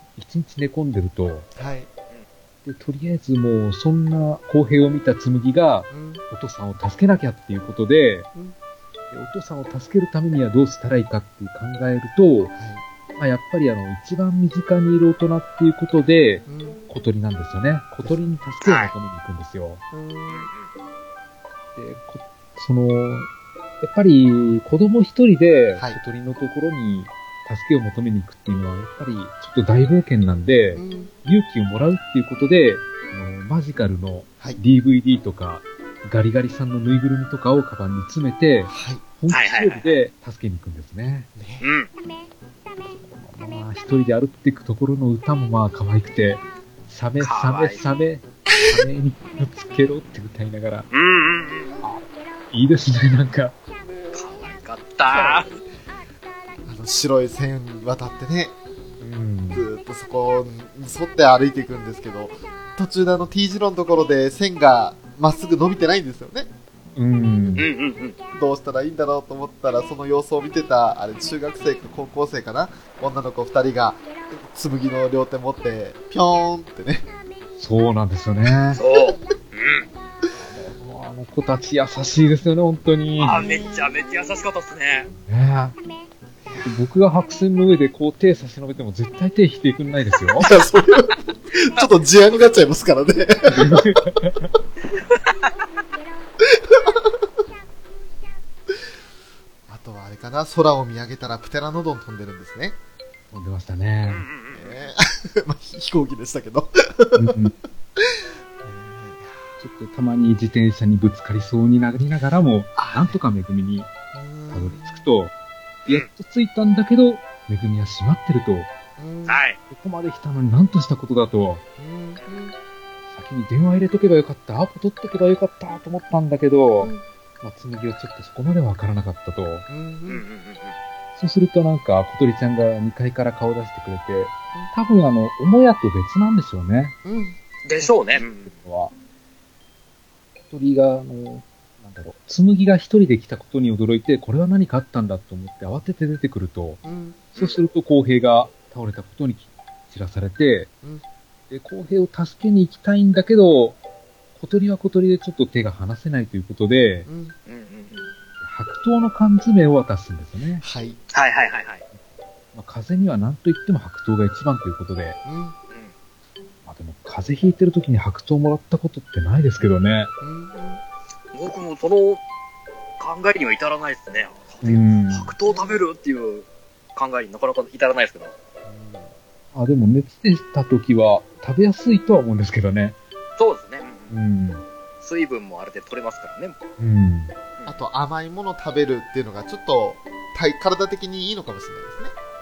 1日寝込んでると、はい。で、とりあえずもう、そんな公平を見た紬が、うんお父さんを助けなきゃっていうことで、うんでお父さんを助けるためにはどうしたらいいかって考えると、はいまあ、やっぱりあの、一番身近にいる大人っていうことで、うんう小鳥なんですよね。小鳥に助けを求めに行くんですよ。ーんで、こその、やっぱり子供一人ではい小鳥のところに助けを求めに行くっていうのは、やっぱりちょっと大冒険なんで、うん勇気をもらうっていうことで、あのマジカルのはい DVD とか、ガリガリさんのぬいぐるみとかをカバンに詰めて、はい。本気勝負で助けに行くんですね。ねうん。まあ、一人で歩っていくところの歌もまあ可愛くて、サメ、サメ、サメ、サメにつけろって歌いながら、うんうんうん。いいですね、なんか。可愛かった。あの、白い線に渡ってね、うんずーっとそこに沿って歩いていくんですけど、途中であの T 字路のところで線がまっすぐ伸びてないんですよね。うんうん。うんうん。どうしたらいいんだろうと思ったら、その様子を見てた、あれ、中学生か高校生かな女の子二人が、紬の両手持って、ぴょーんってね。 そうなんですよね。そう。あの子たち優しいですよね、本当に。あ、めちゃめちゃ優しかったっすね。ねえ僕が白線の上でこう手差し伸べても絶対手引いてくんないですよ。いや、それは、ちょっと事案になっちゃいますからね。 あとはあれかな、空を見上げたらプテラノドン飛んでるんですね。飛んでましたね。ね まあ、飛行機でしたけど。うんちょっとたまに自転車にぶつかりそうになりながらも、なんとかめぐみにたどり着くと、やっと着いたんだけど、めぐみは閉まってると、はい。ここまで来たのになんとしたことだと、先に電話入れとけばよかった、アポ取っとけばよかったと思ったんだけど、まあ、紬はちょっとそこまでわからなかったと。そうするとなんか、小鳥ちゃんが2階から顔出してくれて、多分あの、母屋と別なんでしょうね。でしょうね。は小鳥が、あの、なんだろう、紬が一人で来たことに驚いて、これは何かあったんだと思って慌てて出てくると、そうすると公平が倒れたことに知らされて、で、公平を助けに行きたいんだけど、小鳥は小鳥でちょっと手が離せないということで、白桃の缶詰を渡すんですね。はい。はいはいはいはい。まあ、風邪には何と言っても白桃が一番ということで、まあでも風邪ひいてる時に白桃もらったことってないですけどね。僕もその考えには至らないですね。うん。白桃食べるっていう考えになかなか至らないですけど。あ、でも熱出た時は食べやすいとは思うんですけどね。そうですね。うん。水分もあれで取れますからね。うん。あと甘いもの食べるっていうのがちょっと体体的にいいのかもしれないですね。